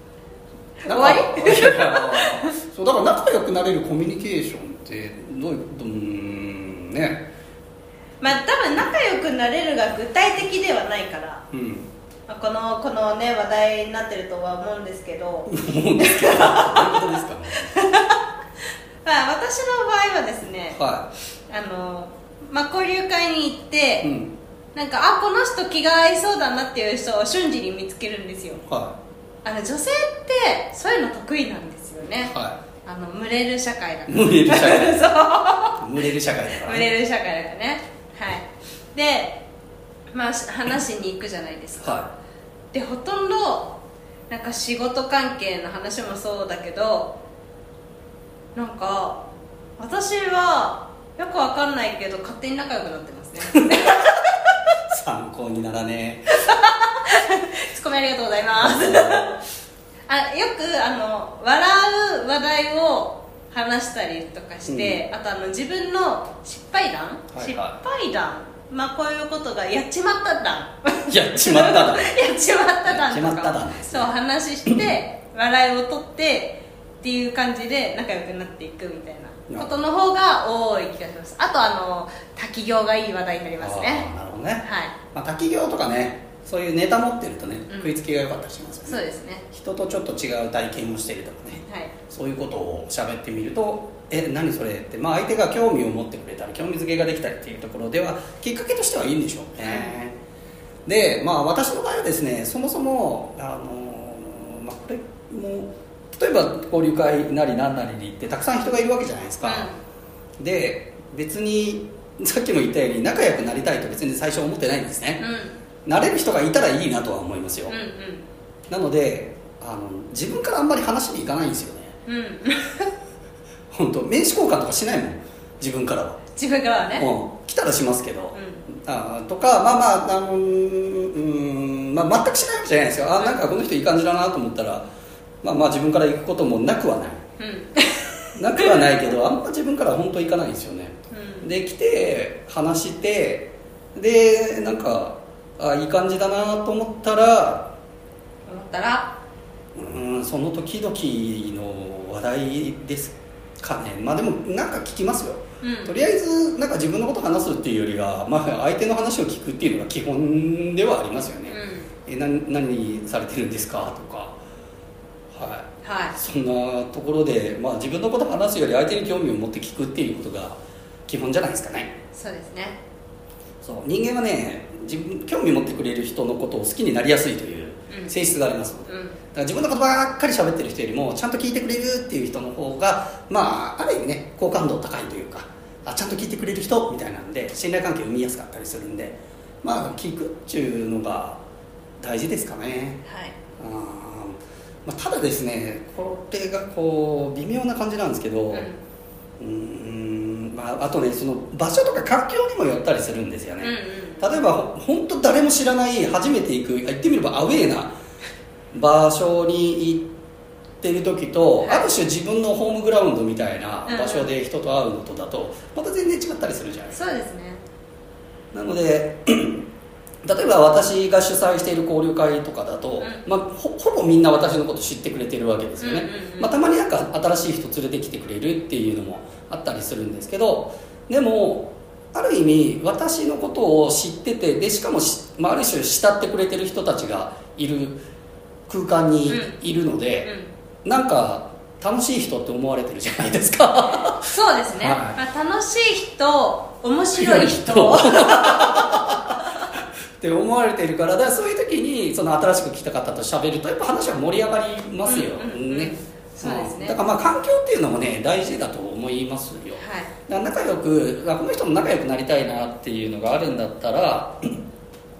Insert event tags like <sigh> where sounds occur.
終わりなんかからそうだから仲良くなれるコミュニケーションってどういうことうーんねまあ多分仲良くなれるが具体的ではないから、うんまあ、このこのね話題になってるとは思うんですけど思うんですけどどういうことですかまあ私の場合はです <laughs> ねはあの、まあ、交流会に行って、い、うんなんかあこの人気が合いそうだなっていう人を瞬時に見つけるんですよはあの女性ってそういうの得意なんですよねいはあの群れる社会だから群れる社会 <laughs> <laughs> そい群れる社会だから、う群ね、れる社会だからねはいでまあし話しに行くじゃないですか、はでほとんどなんか仕事関係の話もそうだけどなんか私はよくわかんないけど勝手に仲良くなってますねい <laughs> 参考にならね <laughs> ツッコミありがとうございますあよくあの笑う話題を話したりとかして、あとあの自分の失敗談、いはい失敗談まあこういうことがやっちまった談 <laughs> えやっちまっただやっちまった談とやっちまかった談そう <laughs> 話して笑いを取ってっていう感じで仲良くなっていくみたいなことの方が多い気がしますあとあの滝行がいい話題になりますあーねなるほどね、はいまあ、滝行とかねそういうネタ持ってるとね、うん食いつきが良かったりしますよねそうですね人とちょっと違う体験をしてるとかねはいそういうことを喋ってみると「え何それ?」って、まあ、相手が興味を持ってくれたり興味づけができたりっていうところではきっかけとしてはいいんでしょうね、でまあ私の場合はですねそもそもあの、まあ、これも例えば交流会なり何なりに行ってたくさん人がいるわけじゃないですか、で別にさっきも言ったように仲良くなりたいと別に最初思ってないんですうんね、うんなれる人がいたらいいなとは思いますよ、うなのであの自分からあんまり話に行かないんですよねんうんうん本当名刺交換とかしないもん自分からは、自分からはねうん、来たらしますけど、うあーとかまあまああのーうん、まあ、全くしないわけじゃないですよあーなんかこの人いい感じだなと思ったらまあまあ自分から行くこともなくはないんうんなくはないけどあんま自分から本当行かないんですよねうんで来て話してでなんかあいい感じだなと思ったら思ったらうーんその時々の話題ですかねまあでもなんか聞きますよ、うんとりあえずなんか自分のこと話すっていうよりは、まあ、相手の話を聞くっていうのが基本ではありますようね、んえな何されてるんですかとかはいはそんなところで、まあ、自分のこと話すより相手に興味を持って聞くっていうことが基本じゃないですかねいそうですねそう人間はね自分興味持ってくれる人のことを好きになりやすいといううん性質がありますので、うんだから自分のことばっかり喋ってる人よりもちゃんと聞いてくれるっていう人の方がまあある意味ね好感度高いというかあちゃんと聞いてくれる人みたいなんで信頼関係を生みやすかったりするんでまあ聞くっていうのが大事ですかねはいうんまあ、ただですねこれがこう微妙な感じなんですけど、ううんーんまあ、あとねその場所とか環境にもよったりするんですよね、うんうん例えば本当誰も知らない初めて行く言ってみればアウェーな場所に行ってる時と、はいある種自分のホームグラウンドみたいなうん場所で人と会うのとだとまた全然違ったりするじゃないですそうですねかなので <clears throat> 例えば私が主催している交流会とかだと、うんまあ、ほほぼみんな私のこと知ってくれてるわけですよね、うんうんうんまあ、たまになんか新しい人連れてきてくれるっていうのもあったりするんですけどでもある意味私のことを知っててでしかもし、まあ、ある種慕ってくれてる人たちがいる空間にいるのうで、んなんか楽しい人って思われてるじゃないですかそうですね、はいまあ、楽しい人面白い人うんって思われてるからだからそういう時にその新しく来た方と喋るとやっぱ話は盛り上がりますよ、うんうんうんねそうですねんだからまあ環境っていうのもね大事だと思いますよ、はいだから仲良くあこの人も仲良くなりたいなっていうのがあるんだったら